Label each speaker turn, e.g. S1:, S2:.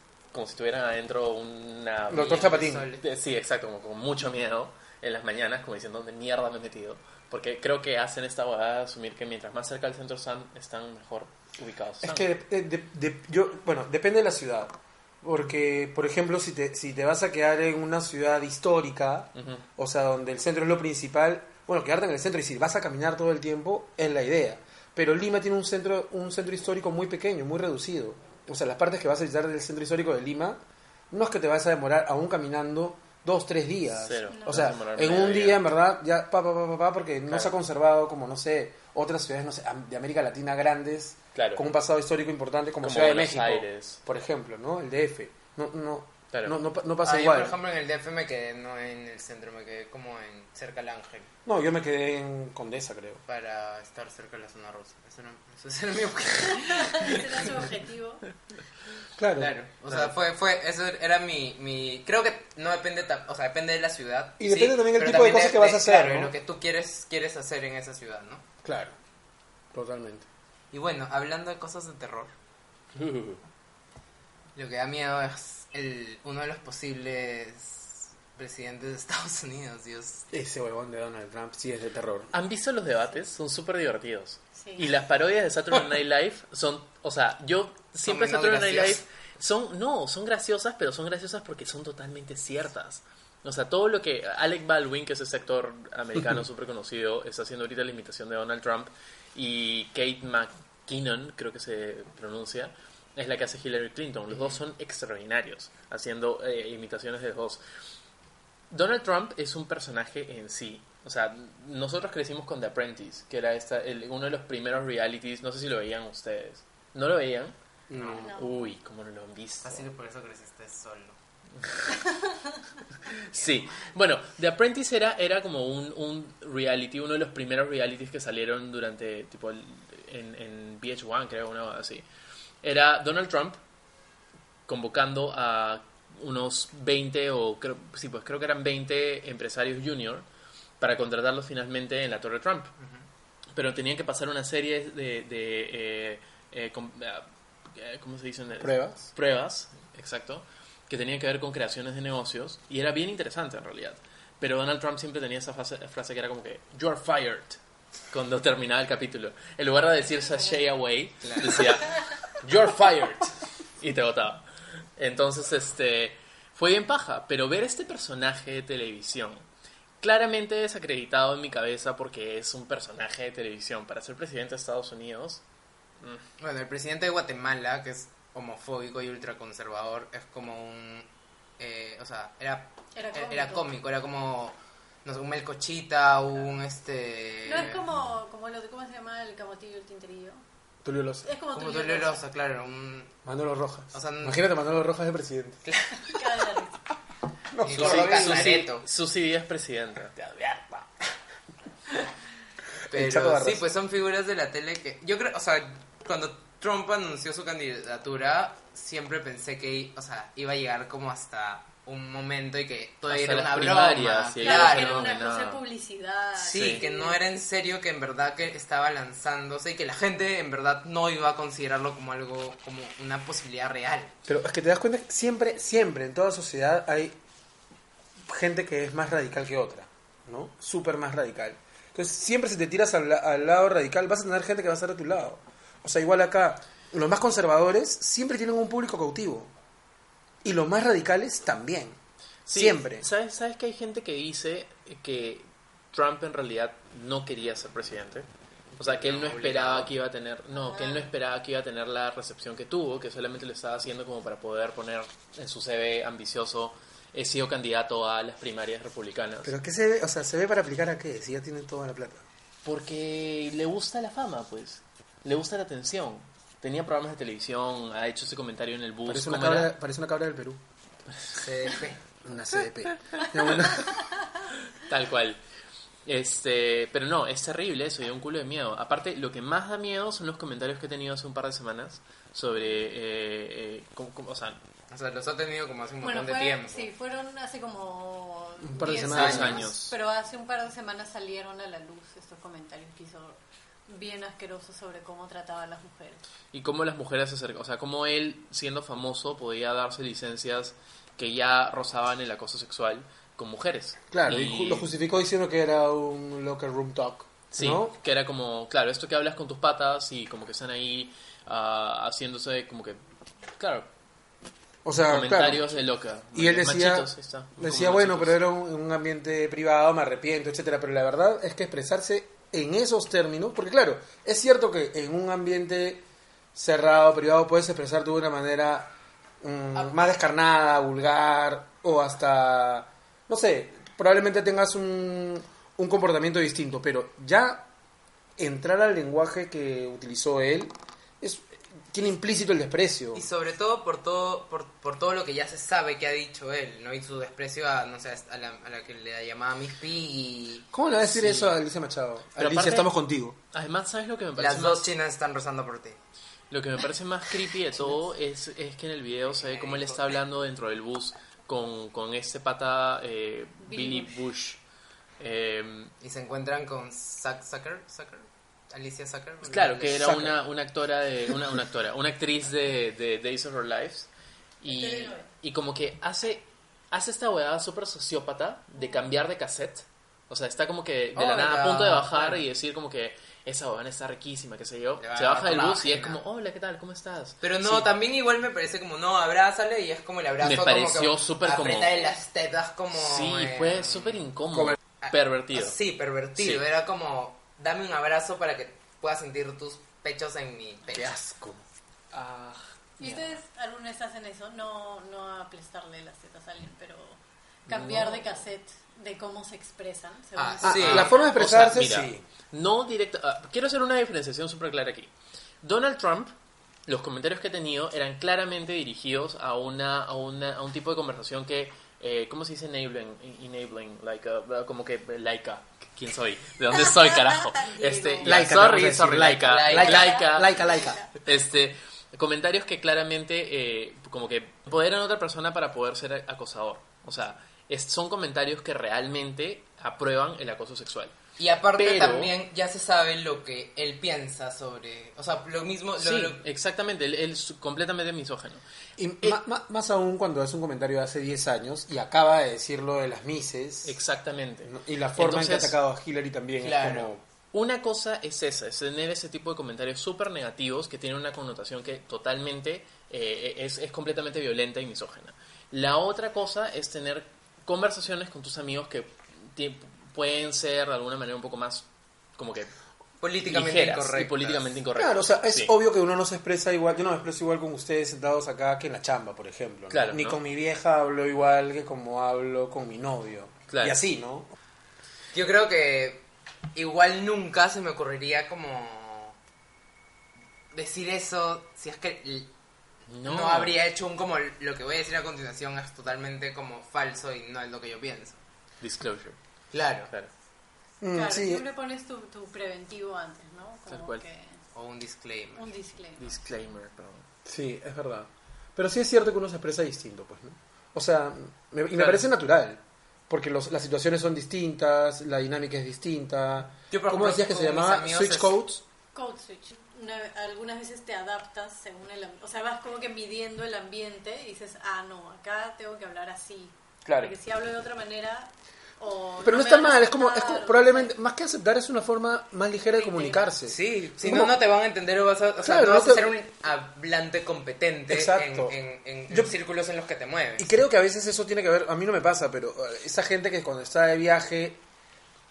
S1: como si tuvieran adentro una...
S2: Doctor Chapatín.
S3: Sol.
S1: Eh, Sí, exacto, como con mucho miedo en las mañanas, como diciendo, ¿dónde mierda me he metido? Porque creo que hacen esta huevada de asumir que mientras más cerca del centro están, están mejor ubicados.
S2: Es que de- de- de- yo, bueno, depende de la ciudad. Porque, por ejemplo, si te, si te vas a quedar en una ciudad histórica,
S1: Ujú.
S2: o sea, donde el centro es lo principal, bueno, quedarte en el centro y si vas a caminar todo el tiempo es la idea. Pero Lima tiene un centro, un centro histórico muy pequeño, muy reducido. O sea, las partes que vas a visitar del centro histórico de Lima, no es que te vas a demorar aún caminando dos, tres días.
S1: Cero.
S2: O
S1: Te
S2: sea,
S1: vas a demorar
S2: en
S1: medio
S2: un
S1: día.
S2: día, en verdad, ya pa, pa, pa, pa, pa, porque no
S1: Claro.
S2: se ha conservado como, no sé, otras ciudades no sé, am- de América Latina grandes,
S1: Claro.
S2: con un pasado histórico importante como,
S1: Como
S2: Ciudad de
S1: Buenos
S2: México,
S1: Aires.
S2: por ejemplo, ¿no? El DF. No, no,
S1: Claro.
S2: no, no, pa- no pasa
S3: Ah, yo,
S2: igual.
S3: por ejemplo, en el DF me quedé no en el centro, me quedé como en cerca al Ángel
S2: No, yo me quedé en Condesa, creo.
S3: para estar cerca de la zona rosa. Eso era, ese era mi objetivo.
S4: Ese era su objetivo.
S2: Claro.
S3: claro. O sea, fue, fue, eso era mi, mi... Creo que no depende, ta- o sea, depende de la ciudad.
S2: Y depende también del
S3: pero
S2: tipo de cosas que vas a hacer,
S3: Claro, de
S2: ¿no?
S3: lo que tú quieres, quieres hacer en esa ciudad, ¿no?
S2: Claro. Totalmente.
S3: Y bueno, hablando de cosas de terror,
S1: Uh,
S3: lo que da miedo es el, uno de los posibles presidentes de Estados Unidos, Dios.
S2: Ese huevón de Donald Trump sí es de terror.
S1: ¿Han visto los debates? Son súper divertidos.
S4: Sí.
S1: Y las parodias de Saturday Night Live son, o sea, yo siempre
S3: menos
S1: Saturday Night Live
S3: graciosas.
S1: son, no, son graciosas, pero son graciosas porque son totalmente ciertas. O sea, todo lo que Alec Baldwin, que es ese actor americano súper conocido, está haciendo ahorita la imitación de Donald Trump y Kate McKinnon, creo que se pronuncia, es la que hace Hillary Clinton. Los dos son extraordinarios haciendo eh, imitaciones de los dos. Donald Trump es un personaje en sí O sea, nosotros crecimos con The Apprentice, que era esta, el- uno de los primeros realities. No sé si lo veían ustedes. ¿No lo veían?
S2: No.
S4: No.
S1: Uy, cómo no lo han visto.
S3: Fácil por eso creciste solo.
S1: Sí, bueno, The Apprentice era, era como un, un reality, uno de los primeros realities que salieron durante, tipo, el- en, en VH1, creo, una cosa así. Era Donald Trump convocando a unos 20, o creo, sí, pues creo que eran 20 empresarios junior para contratarlos finalmente en la Torre Trump. Pero tenían que pasar una serie de... de, eh, eh, com- eh, ¿Cómo se dicen?
S2: ¿Pruebas?
S1: pruebas, exacto, que tenían que ver con creaciones de negocios y era bien interesante en realidad. Pero Donald Trump siempre tenía esa frase, frase que era como que, you are fired, cuando terminaba el capítulo. En lugar de decir sashay away, decía, you are fired, y te votaba. Entonces, este, fue bien paja, pero ver este personaje de televisión, claramente desacreditado en mi cabeza porque es un personaje de televisión, para ser presidente de Estados Unidos,
S3: Bueno, el presidente de Guatemala, que es homofóbico y ultraconservador, es como un... eh, o sea, era,
S4: Era
S3: era-
S4: cómico.
S3: Eh, era cómico, era como... No sé, un melcochita, un este...
S4: No es como, como lo, ¿cómo se llama el camotillo, el tinterillo?
S2: Tulio Loza.
S4: Es como,
S3: Como
S4: tu
S3: Tulio
S4: libro.
S3: Loza, claro, un...
S2: Manolo Rojas.
S3: O sea, no-
S2: Imagínate a Manolo Rojas de presidente.
S4: pues. Cállate.
S2: No,
S3: Sí,
S2: no,
S3: eh, sí.
S2: no.
S3: Robin
S1: Susi,
S3: Lareto.
S1: Susi Díaz presidenta. Te advierto.
S2: El Chato
S3: Pero
S2: Barros.
S3: sí, pues son figuras de la tele que... Yo creo, o sea, cuando Trump anunció su candidatura, siempre pensé que, o sea, iba a llegar como hasta un momento y que todo
S1: Hasta
S3: era
S1: las
S3: una broma.
S1: primarias, sí,
S4: Claro,
S1: Claro,
S4: que era una
S1: no.
S4: cosa de publicidad.
S3: Sí,
S1: Sí.
S3: que no era en serio, que en verdad que estaba lanzándose y que la gente en verdad no iba a considerarlo como algo, como una posibilidad real.
S2: Pero es que te das cuenta, que siempre, siempre, en toda sociedad hay gente que es más radical que otra, ¿no? Súper más radical. Entonces, siempre si te tiras al, la- al lado radical, vas a tener gente que va a estar a tu lado. O sea, igual acá, los más conservadores siempre tienen un público cautivo. Y los más radicales también.
S1: Sí,
S2: siempre.
S1: ¿Sabes, ¿Sabes que hay gente que dice que Trump en realidad no quería ser presidente? O sea, que él
S3: No,
S1: no esperaba
S3: obligado.
S1: que iba a tener, no, que él no esperaba que iba a tener la recepción que tuvo, que solamente lo estaba haciendo como para poder poner en su CV ambicioso, he sido candidato a las primarias republicanas.
S2: Pero ¿qué se ve? O sea, ¿se ve para aplicar a qué? Si ya tienen toda la plata.
S1: Porque le gusta la fama, pues. Le gusta la atención. Tenía programas de televisión, ha hecho ese comentario en el bus.
S2: Parece una
S1: ¿cómo era?
S2: cabra, parece una cabra del Perú.
S3: CDP.
S2: Una CDP. Ya, bueno.
S1: Tal cual. Este, pero no, es terrible eso, y da un culo de miedo. Aparte, lo que más da miedo son los comentarios que he tenido hace un par de semanas sobre, eh, eh, cómo- cómo- o sea,
S3: O sea, los ha tenido como hace un
S4: Bueno,
S3: montón de
S4: fue-
S3: tiempo.
S4: sí, fueron hace como
S2: Un par de
S4: 10
S2: semanas.
S4: años,
S1: años.
S4: pero hace un par de semanas salieron a la luz estos comentarios que hizo bien asquerosos sobre cómo trataba a las mujeres.
S1: y cómo las mujeres se acercan, o sea, cómo él, siendo famoso, podía darse licencias que ya rozaban el acoso sexual con mujeres.
S2: Claro, y ju- lo justificó diciendo que era un locker room talk.
S1: Sí,
S2: ¿no?
S1: que era como, claro, esto que hablas con tus patas y como que están ahí ah, haciéndose como que, claro,
S2: O sea, claro.
S1: comentarios de loca.
S2: Y él decía,
S1: Machitos, ahí está.
S2: decía
S1: Como
S2: bueno,
S1: machitos.
S2: pero era un, un ambiente privado, me arrepiento, etcétera. Pero la verdad es que expresarse en esos términos, porque claro, es cierto que en un ambiente cerrado, privado, puedes expresar de una manera mm, más descarnada, vulgar, o hasta, no sé, probablemente tengas un, un comportamiento distinto, pero ya entrar al lenguaje que utilizó él es, tiene implícito el desprecio.
S3: Y sobre todo por todo por, por todo lo que ya se sabe que ha dicho él, ¿no? Y su desprecio a, no sé, a la, a la que le llamaba Miss Piggy.
S2: ¿Cómo le va a decir
S1: Sí.
S2: eso a Alicia Machado?
S1: Pero
S2: Alicia,
S1: aparte-
S2: estamos contigo.
S1: Además, ¿sabes lo que me parece?
S3: Las
S1: más?
S3: dos chinas están rozando por ti.
S1: Lo que me parece más creepy de todo es, es que en el video se ve cómo él está hablando dentro del bus con, con este pata eh, Billy
S4: Billy
S1: Bush. Eh,
S3: Y se encuentran con Zack Zucker, Zucker, Alicia Zucker.
S1: Pues claro, que era
S2: Sucker.
S1: una, una actora, de, una, una actora, una actriz de, de Days of Our Lives. Y,
S4: Telenovela.
S1: y como que hace, hace esta huevada súper sociópata de cambiar de cassette. O sea, está como que de la
S3: Oh,
S1: nada a
S3: la-
S1: punto de bajar
S3: bueno.
S1: y decir como que esa huevada está riquísima, qué sé yo.
S3: Le va a
S1: Se
S3: dar
S1: baja del bus y es
S3: página.
S1: como, hola, ¿qué tal? ¿Cómo estás?
S3: Pero no,
S1: Sí.
S3: también igual me parece como, no, abrázale y es como el abrazo.
S1: Me
S3: como
S1: pareció
S3: que
S1: súper como-
S3: apretarle las tetas como...
S1: Sí,
S3: eh,
S1: fue súper incómodo.
S2: como-
S1: Pervertido.
S3: Sí, pervertido.
S1: Sí.
S3: Era como, dame un abrazo para que puedas sentir tus pechos en mi pecho.
S2: asco.
S1: Ah,
S4: ¿Y ustedes alguna vez hacen eso? No, no aplastarle las tetas a alguien, pero cambiar
S1: No.
S4: de cassette de cómo se expresan. según
S3: Ah,
S4: eso.
S2: Ah,
S3: sí.
S2: la forma de
S1: O sea,
S2: expresarse,
S1: mira,
S2: sí.
S1: No directa. ah, quiero hacer una diferenciación súper clara aquí. Donald Trump, los comentarios que he tenido eran claramente dirigidos a, una, a, una- a un tipo de conversación que. eh, ¿Cómo se dice enabling? Enabling, like, ah, como que eh, laica. ¿Quién soy? ¿De dónde soy, carajo? Este, ya,
S2: Laica, te vamos a
S1: sorry,
S2: decir,
S1: sorry,
S2: laica.
S1: laica.
S3: Laica.
S1: Laica.
S2: Laica, laica.
S1: Este, comentarios que claramente, eh, como que empoderan a otra persona para poder ser acosador. O sea, es- son comentarios que realmente aprueban el acoso sexual.
S3: Y aparte
S1: Pero-
S3: también ya se sabe lo que él piensa sobre... O sea, lo mismo... lo-
S1: Sí,
S3: lo-
S1: exactamente, él, él es completamente misógeno.
S2: Y
S1: Eh,
S2: ma- ma- más aún cuando es un comentario de hace 10 años y acaba de decirlo de las Mises.
S1: Exactamente.
S2: ¿no? Y la forma en que ha
S1: Entonces,
S2: atacado a Hillary también
S3: Claro.
S2: es como...
S1: Una cosa es esa, es tener ese tipo de comentarios súper negativos que tienen una connotación que totalmente eh, es, es completamente violenta y misógena. La otra cosa es tener conversaciones con tus amigos que ti- pueden ser de alguna manera un poco más como que
S3: políticamente
S1: ligeras
S3: incorrecto.
S1: y políticamente incorrectas.
S2: Claro, o sea, es
S1: Sí.
S2: obvio que uno no se expresa igual, yo no me expreso igual con ustedes sentados acá que en la chamba, por ejemplo. ¿no?
S1: Claro,
S2: Ni
S1: ¿no?
S2: con mi vieja hablo igual que como hablo con mi novio.
S1: Claro.
S2: Y así, ¿no?
S3: Yo creo que igual nunca se me ocurriría como decir eso si es que l- no. habría hecho un como lo que voy a decir a continuación es totalmente como falso y no es lo que yo pienso.
S1: Disclosure,
S3: Claro.
S1: claro.
S2: Mm,
S4: Claro,
S2: sí,
S4: siempre pones tu, tu preventivo antes, ¿no? Como
S1: Tal cual.
S4: que
S3: O un disclaimer.
S4: un disclaimer.
S1: Disclaimer, perdón.
S2: sí, es verdad. Pero sí es cierto que uno se expresa distinto, pues, ¿no? O sea, me, y me
S1: Claro.
S2: parece natural, porque los- las situaciones son distintas, la dinámica es distinta.
S3: Yo, por
S2: ¿Cómo
S3: ejemplo,
S2: decías que
S3: con
S2: se
S3: mis
S2: llamaba?
S3: amigos
S2: Switch
S3: es-
S2: Codes.
S4: Code switch. Una- algunas veces te adaptas según el ambiente. O sea, vas como que midiendo el ambiente y dices, ah, no, acá tengo que hablar así.
S2: Claro.
S4: Porque si hablo de otra manera. O
S2: Pero no,
S4: me
S2: está
S4: van a
S2: mal, es como, es
S4: aceptar,
S2: como
S4: o-
S2: probablemente, más que aceptar, es una forma más ligera de
S4: Sí, sí.
S2: comunicarse.
S3: Sí, si
S2: ¿Cómo?
S3: no, no te van a entender o vas a, o sea,
S2: Claro,
S3: no vas
S2: no
S3: a
S2: te-
S3: ser un hablante competente
S2: Exacto.
S3: en, en- en
S2: Yo-
S3: los círculos en los que te mueves.
S2: Y creo que a veces eso tiene que ver, a mí no me pasa, pero eh, esa gente que cuando está de viaje